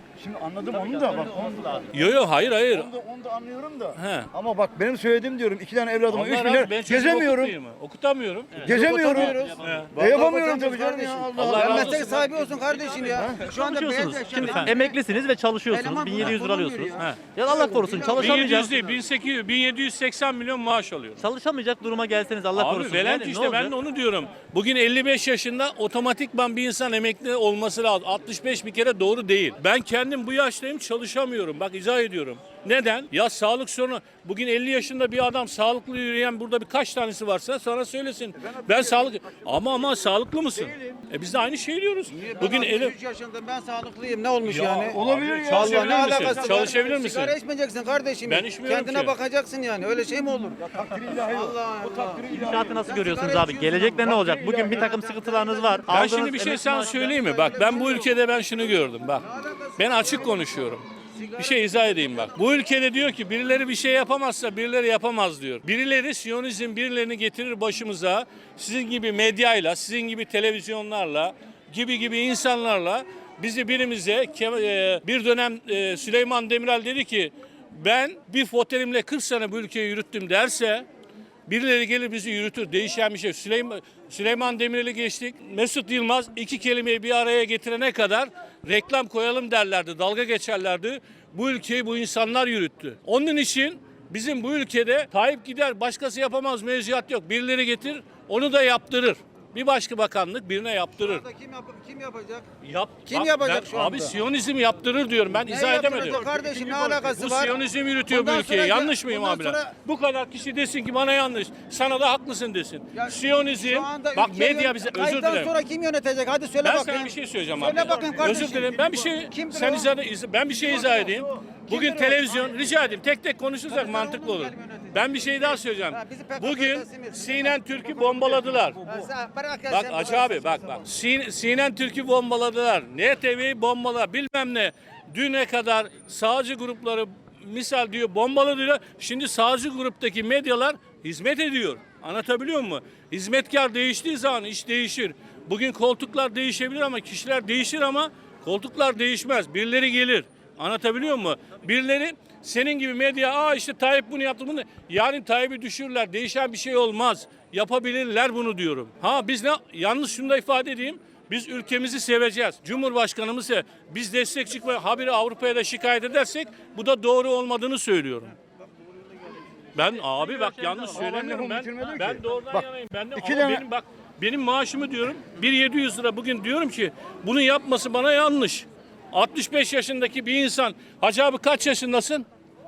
Şimdi anladım onu da bak. Onu da, Yo yo hayır hayır. onu da, onu da anlıyorum da. He. Ama bak benim söylediğim diyorum iki tane evladıma Allah 3 razı milyar olsun, gezemiyorum. okutmayayım mı? Okutamıyorum. Gezemiyorum. E, yapamıyorum tabii canım. Allah Allah Allah. razı Ben olsun. meslek sahibi olsun kardeşim ya. Şu anda beyaz Çalışıyorsunuz. Şimdi Ha. emeklisiniz ve çalışıyorsunuz. Eleman 1700 lira bunlar, alıyorsunuz. ya. Ya Allah korusun 1700 çalışamayacak. değil 1800 1780 milyon maaş alıyor. Çalışamayacak duruma gelseniz Allah Abi korusun. velen Yani ne işte ben olacak? de onu diyorum. Bugün 55 yaşında otomatikman bir insan emekli olması lazım. 65 bir kere doğru değil. Ben kendim bu yaştayım çalışamıyorum. Bak izah ediyorum. Neden? Ya sağlık sorunu. Bugün 50 yaşında bir adam sağlıklı yürüyen burada birkaç tanesi varsa sana söylesin. Ben sağlık ama ama sağlıklı mısın? E biz de aynı şeyi diyoruz. Bugün Ben elim 63 yaşında ben sağlıklıyım. Ne olmuş Ya, yani? Olabilir ya. Çalışabilir ne misin? alakası var? Çalışabilir misin? Sigara içmeyeceksin kardeşim. Ben içmiyorum Kendine ki. bakacaksın yani. Öyle şey mi olur? Allah Allah. İnşaatı nasıl görüyorsunuz abi? Gelecekte ne olacak? Bugün bir takım sıkıntılarınız var. Ben Aldığınız şimdi bir şey maaşı- söyleyeyim mi? Bak ben bu ülkede ben şunu gördüm bak. Ben açık konuşuyorum. Bir şey izah edeyim bak. Bu ülkede diyor ki birileri bir şey yapamazsa birileri yapamaz diyor. Birileri Siyonizm birilerini getirir başımıza. Sizin gibi medyayla, sizin gibi televizyonlarla, gibi gibi insanlarla bizi birimize e, bir dönem e, Süleyman Demirel dedi ki ben bir fotelimle 40 sene bu ülkeyi yürüttüm derse Birileri gelir bizi yürütür. Değişen bir şey. Süleyman, Süleyman Demirel'i geçtik. Mesut Yılmaz iki kelimeyi bir araya getirene kadar reklam koyalım derlerdi. Dalga geçerlerdi. Bu ülkeyi bu insanlar yürüttü. Onun için bizim bu ülkede Tayyip gider başkası yapamaz mevzuat yok. Birileri getir onu da yaptırır. Bir başka bakanlık birine yaptırır. Burada Kim, yap kim yapacak? Yap, Kim bak yapacak ben- şu anda? Abi Siyonizm yaptırır diyorum. Ben Ne izah yaptıracak edemedim. Kardeşim ne alakası Bu var? Siyonizm yürütüyor Bundan bu ülkeyi. sonra- yanlış mıyım bundan abiler? sonra- Bu kadar kişi desin ki bana yanlış. Sana da haklısın desin. Ya Siyonizm, Şu anda bak ülkeyi medya yön- bize özür Kayıttan dilerim. sonra kim yönetecek? Hadi söyle Ben bakayım. sana bir şey söyleyeceğim Söyle abi. bakayım kardeşim. Özür dilerim. Ben bir şey Kimdir sen o? izah iz- ben bir şey izah edeyim. Bugün televizyon rica edeyim tek tek konuşursak mantıklı olur. Ben bir şey daha söyleyeceğim. Bugün. Sinen Türk'ü bombaladılar. Bak bırak abi bak bak. Sin, Sinen Türk'ü bombaladılar. NTV'yi bombala bilmem ne. Düne kadar sağcı grupları misal diyor bombalı diyor. Şimdi sağcı gruptaki medyalar hizmet ediyor. Anlatabiliyor muyum? Hizmetkar değiştiği zaman iş değişir. Bugün koltuklar değişebilir ama kişiler değişir ama koltuklar değişmez. Birileri gelir. Anlatabiliyor muyum? Birileri senin gibi medya aa işte Tayyip bunu yaptı bunu. Yarın Tayyip'i düşürürler. Değişen bir şey olmaz. Yapabilirler bunu diyorum. Ha biz ne yalnız şunu da ifade edeyim. Biz ülkemizi seveceğiz. Cumhurbaşkanımız sev- biz destek çıkma haberi Avrupa'ya da şikayet edersek bu da doğru olmadığını söylüyorum. Ben abi bak yanlış söylemiyorum ben. Ben doğrudan Bak, yanayım. Ben de iki ama benim bak benim maaşımı diyorum 1700 lira bugün diyorum ki bunu yapması bana yanlış. 65 yaşındaki bir insan. Hacı abi kaç yaşındasın?